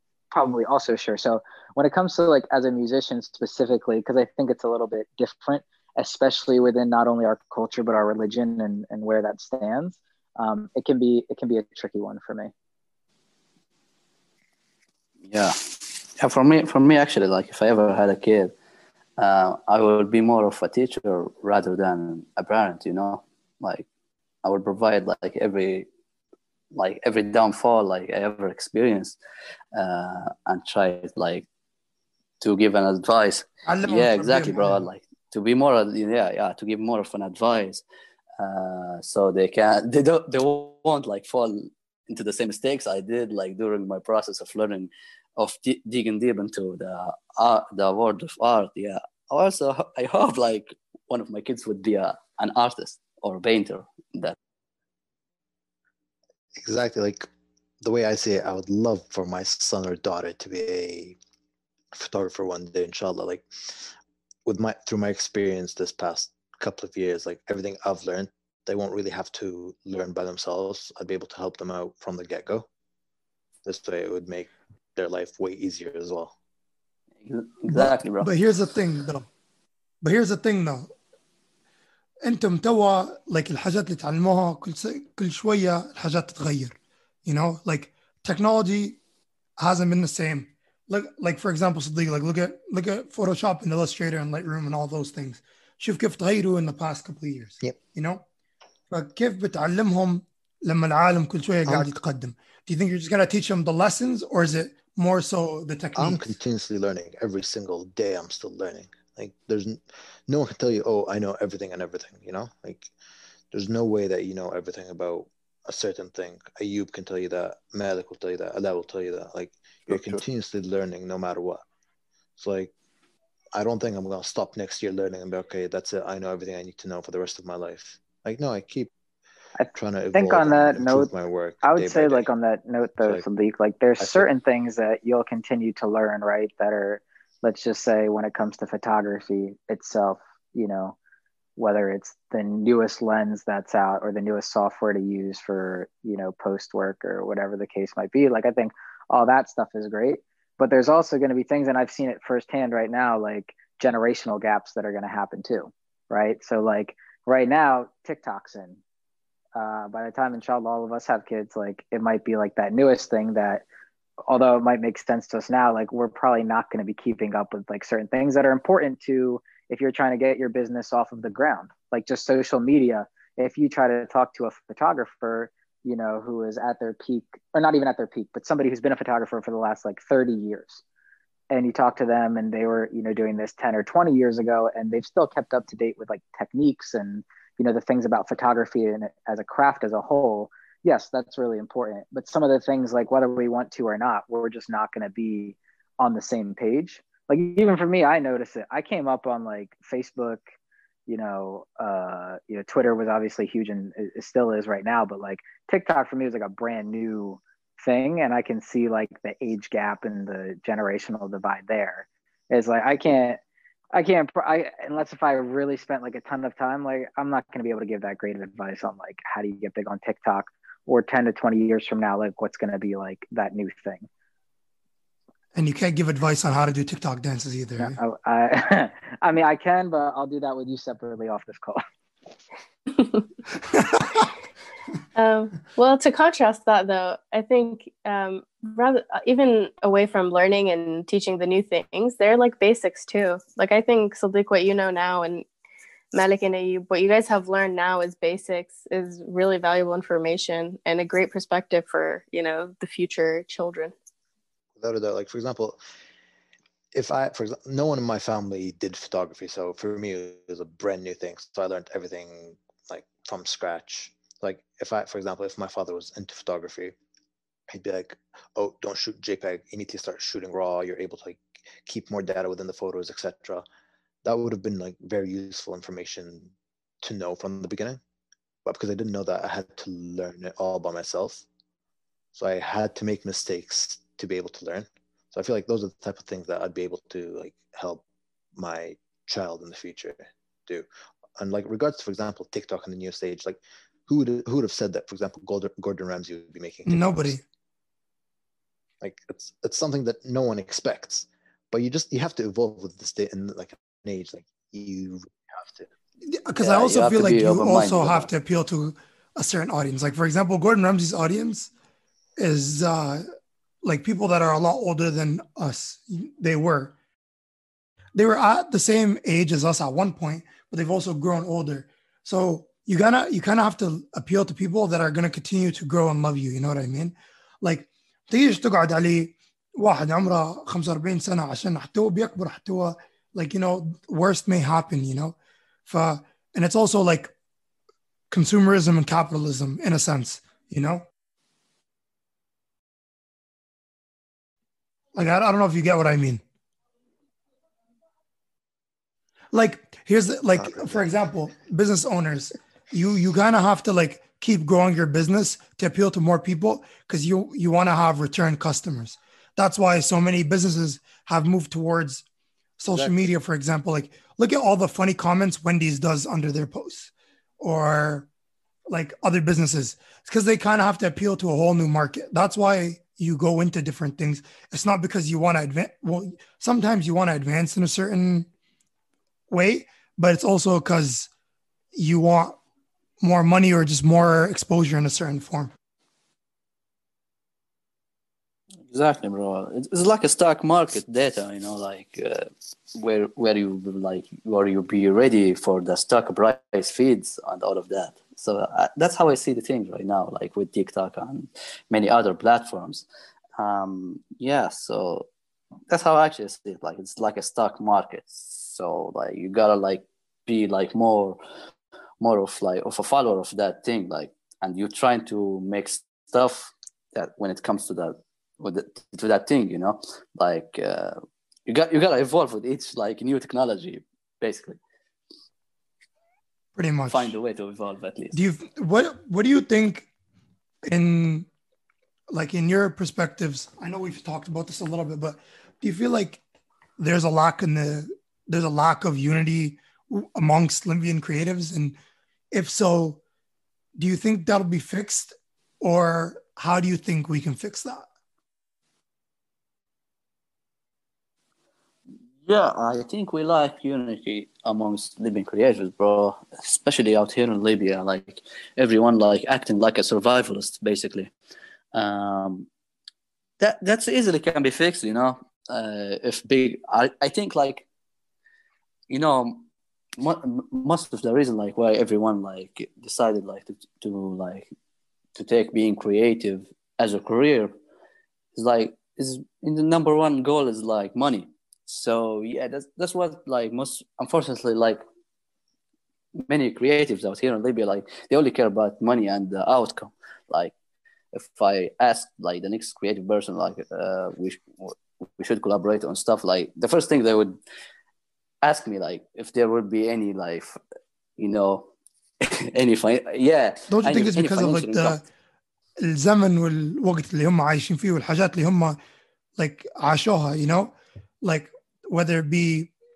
probably also sure. So when it comes to like as a musician specifically, because I think it's a little bit different, especially within not only our culture but our religion and and where that stands, um, it can be it can be a tricky one for me. Yeah, yeah. For me, for me, actually, like if I ever had a kid, uh, I would be more of a teacher rather than a parent. You know, like I would provide like every like every downfall like I ever experienced, uh, and try like to give an advice. Yeah, exactly, bro. Like to be more, yeah, yeah, to give more of an advice, uh, so they can they don't they won't like fall into the same mistakes I did like during my process of learning of d- digging deep into the art, the world of art. Yeah. Also, I hope like one of my kids would be a, an artist or a painter. That exactly like the way I see it. I would love for my son or daughter to be a photographer one day, inshallah. Like with my through my experience this past couple of years, like everything I've learned, they won't really have to learn by themselves. I'd be able to help them out from the get go. This way, it would make their life way easier as well. Exactly, bro. But here's the thing, though. But here's the thing, though. انتم توا like الحاجات اللي تعلموها كل س... كل شويه الحاجات تتغير. You know, like technology hasn't been the same look like for example like look at look at Photoshop and Illustrator and Lightroom and all those things. شوف كيف تغيروا in the past couple of years. Yep. You know? فكيف بتعلمهم لما العالم كل شوية um, قاعد يتقدم. Do you think you're just gonna teach them the lessons or is it more so the technique? I'm continuously learning. Every single day I'm still learning. Like there's no one can tell you, oh, I know everything and everything, you know? Like there's no way that you know everything about a certain thing. Ayub can tell you that, Malik will tell you that, Ala will tell you that. Like you're continuously learning no matter what. It's like I don't think I'm gonna stop next year learning and be okay, that's it, I know everything I need to know for the rest of my life. Like no, I keep I trying to think on that note my work. I would say like on that note though, like, Sadiq, like there's I certain feel, things that you'll continue to learn, right? That are let's just say when it comes to photography itself, you know, whether it's the newest lens that's out or the newest software to use for, you know, post work or whatever the case might be. Like I think all that stuff is great. But there's also going to be things, and I've seen it firsthand right now, like generational gaps that are going to happen too. Right. So like right now, TikTok's in. Uh, by the time inshallah all of us have kids, like it might be like that newest thing that although it might make sense to us now, like we're probably not going to be keeping up with like certain things that are important to if you're trying to get your business off of the ground, like just social media. If you try to talk to a photographer, you know, who is at their peak, or not even at their peak, but somebody who's been a photographer for the last like 30 years, and you talk to them and they were, you know, doing this 10 or 20 years ago, and they've still kept up to date with like techniques and, you know, the things about photography and as a craft as a whole yes, that's really important. But some of the things, like whether we want to or not, we're just not going to be on the same page. Like even for me, I notice it. I came up on like Facebook, you know, uh, you know, Twitter was obviously huge and it still is right now. But like TikTok for me was like a brand new thing, and I can see like the age gap and the generational divide there. It's like I can't. I can't. I unless if I really spent like a ton of time, like I'm not going to be able to give that great of advice on like how do you get big on TikTok or 10 to 20 years from now, like what's going to be like that new thing. And you can't give advice on how to do TikTok dances either. No, I, I mean, I can, but I'll do that with you separately off this call. um, well, to contrast that, though, I think um, rather even away from learning and teaching the new things, they're like basics too. Like I think Sadiq, what you know now, and Malik and Ayub, what you guys have learned now is basics, is really valuable information and a great perspective for, you know, the future children. Without a doubt, like for example, if I, for example, no one in my family did photography, so for me it was a brand new thing. So I learned everything like from scratch. Like if I, for example, if my father was into photography, he'd be like, "Oh, don't shoot JPEG. You need to start shooting RAW. You're able to like keep more data within the photos, etc." that would have been like very useful information to know from the beginning. But because I didn't know that, I had to learn it all by myself. So I had to make mistakes to be able to learn. So I feel like those are the type of things that I'd be able to like help my child in the future do. And like regards to, for example, TikTok in the new stage, like who would who would have said that? For example, Gordon, Gordon Ramsay would be making TikToks? Nobody. Like it's it's something that no one expects, but you just you have to evolve with this day and like an age. Like you have to. Because Yeah, I also feel like you also have that. to appeal to a certain audience. Like for example, Gordon Ramsay's audience is uh like people that are a lot older than us. They were. They were at the same age as us at one point, but they've also grown older. So you gotta you kind of have to appeal to people that are gonna continue to grow and love you. You know what I mean? Like تيجي تقعد عليه واحد عمره 45 سنة عشان حتى بيكبر like you know worst may happen you know and it's also like consumerism and capitalism in a sense you know like I, I don't know if you get what I mean. Like here's the, like for example business owners you you kind of have to like keep growing your business to appeal to more people because you you want to have return customers. That's why so many businesses have moved towards social Exactly. media for example. Like look at all the funny comments wendy's does under their posts or like other businesses because they kind of have to appeal to a whole new market. That's why you go into different things it's not because you want to advance well sometimes you want to advance in a certain way but it's also because you want more money or just more exposure in a certain form Exactly, bro. It's like a stock market data, you know, like uh, where where you like where you be ready for the stock price feeds and all of that. So uh, that's how I see the thing right now, like with TikTok and many other platforms. Um, yeah, so that's how I actually see it. Like it's like a stock market. So like you gotta like be like more more of like of a follower of that thing, like, and you're trying to make stuff that when it comes to that with the, to that thing, you know, like uh, you got you gotta evolve with each like new technology, basically. Pretty much. Find a way to evolve at least. do you what what do you think in like in your perspectives i know we've talked about this a little bit but do you feel like there's a lack in the there's a lack of unity amongst libyan creatives? And if so do you think that'll be fixed? Or how do you think we can fix that Yeah, I think we like unity amongst Libyan creators, bro. Especially out here in Libya, like everyone like acting like a survivalist, basically. Um, that that's easily can be fixed, you know. Uh, if big, I, I think like, you know, mo- most of the reason like why everyone like decided like to, to like to take being creative as a career is like is in the number one goal is like money so yeah that's that's what like most unfortunately like many creatives out here in libya like they only care about money and the outcome. Like if i ask like the next creative person like uh, we, we should collaborate on stuff like the first thing they would ask me like if there would be any like you know any fine yeah don't you think it's because of like the الزمن والوقت اللي هم عايشين فيه والحاجات اللي هم like عاشوها you know? Like whether it be